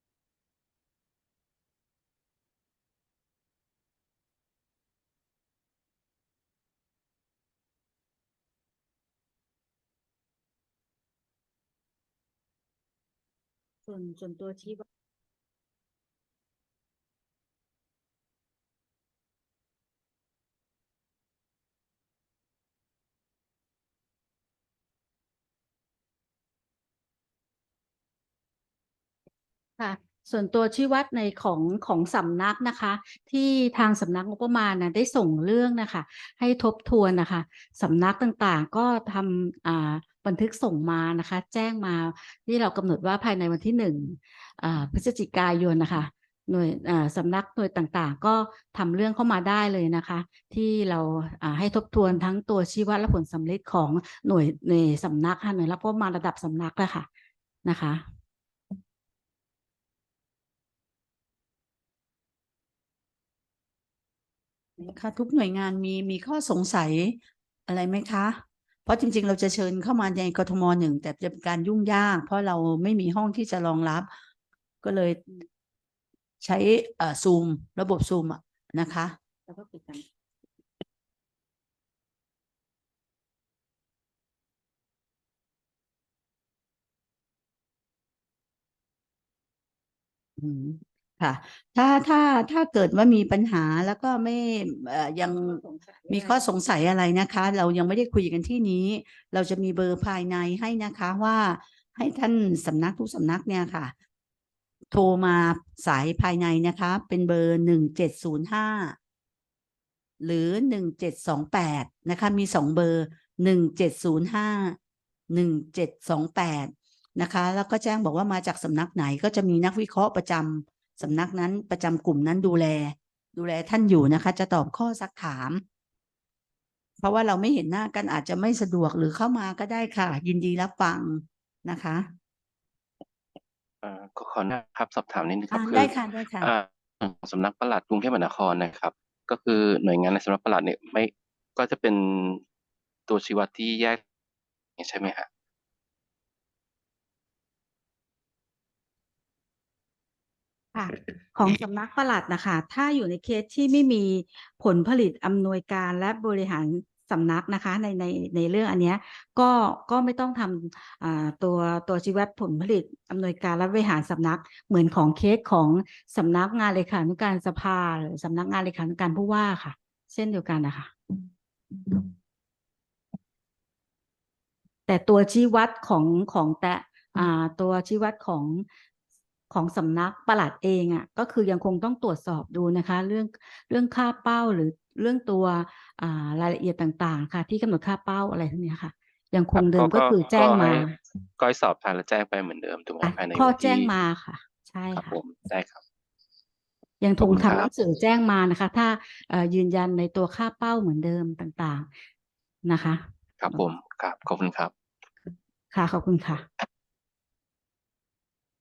ส่วนส่วนตัวชี้วัดค่ะส่วนตัวชี้วัดในของของสำนักนะคะ ที่ทางสำนักงบประมาณนะได้ส่งเรื่องนะคะ ให้ทบทวนนะคะสำนักต่างๆ ก็ทำอ่า บันทึกส่งมานะคะ แจ้งมาที่เรากำหนดว่าภายในวันที่หนึ่งพฤศจิกายนนะคะหน่วยสำนักหน่วยต่างๆ ก็ทำเรื่องเข้ามาได้เลยนะคะ ที่เราให้ทบทวนทั้งตัวชี้วัดและผลสำเร็จของหน่วยในสำนักค่ะหน่วยรับงบประมาระดับสำนักเลยค่ะนะคะค่ะทุกหน่วยงานมีมีข้อสงสัยอะไรไหมคะ เพราะจริง ๆ เราจะเชิญเข้ามาในกทมหนึ่งแต่จะเป็นการยุ่งยาก เพราะเราไม่มีห้องที่จะรองรับ ก็เลยใช้เอ่อซูมระบบซูมอะนะคะแล้วก็ปิดกันอืม ค่ะ ถ้าถ้าถ้าเกิดว่ามีปัญหาแล้วก็ไม่ยังมีข้อสงสัยอะไรนะคะ เรายังไม่ได้คุยกันที่นี้ เราจะมีเบอร์ภายในให้นะคะว่าให้ท่านสำนักทุกสำนักเนี่ยค่ะ โทรมาสายภายในนะคะ เป็นเบอร์หนึ่งเจ็ดศูนย์ห้าหรือหนึ่งเจ็ดสองแปดนะคะ มีสองเบอร์หนึ่งเจ็ดศูนย์ห้าหนึ่งเจ็ดสองแปดนะคะ แล้วก็แจ้งบอกว่ามาจากสำนักไหนก็จะมีนักวิเคราะห์ประจำ สำนักนั้นประจำกลุ่มนั้นดูแล ดูแลท่านอยู่นะคะ จะตอบข้อซักถาม เพราะว่าเราไม่เห็นหน้ากันอาจจะไม่สะดวกหรือเข้ามาก็ได้ค่ะ ยินดีรับฟังนะคะเอ่อขอขอนะครับสอบถามนิดนึงครับอ่าคือได้ค่ะได้ค่ะอ่าสำนักปลัดกรุงเทพมหานครนะครับ ก็คือหน่วยงานในสำนักปลัดเนี่ยไม่ก็จะเป็นตัวชี้วัดที่แยกใช่ไหมฮะ ค่ะของสำนักปลัดนะคะถ้าอยู่ในเคสที่ไม่มีผลผลิตอำนวยการและบริหารสำนักนะคะในในในเรื่องอันเนี้ยก็ก็ไม่ต้องทำอ่าตัวตัวชี้วัดผลผลิตอำนวยการและบริหารสำนักเหมือนของเคสของสำนักงานเลขานุการสภาหรือสำนักงานเลขานุการผู้ว่าค่ะ เช่นเดียวกันนะคะแต่ตัวชี้วัดของของแต่อ่าตัวชี้วัดของ ของสำนักปลัดเองอะก็คือยังคงต้องตรวจสอบดูนะคะ เรื่องเรื่องค่าเป้าหรือเรื่องตัวอ่ารายละเอียดต่างๆ ค่ะ ที่กำหนดค่าเป้าอะไรทั้งเนี้ยค่ะ ยังคงเดิมก็คือแจ้งมาให้ก้อยสอบผ่านแล้วแจ้งไปเหมือนเดิมถูกไหมอะภายในข้อวันที่แจ้งมาค่ะ ใช่ครับค่ะผมได้ครับ ยังขอบคงคุณครัทำบหนังสือแจ้งมานะคะ ถ้าเอ่อยืนยันในตัวค่าเป้าเหมือนเดิมต่างๆนะคะ ครับผมครับขอบคุณครับ ค่ะขอบคุณค่ะ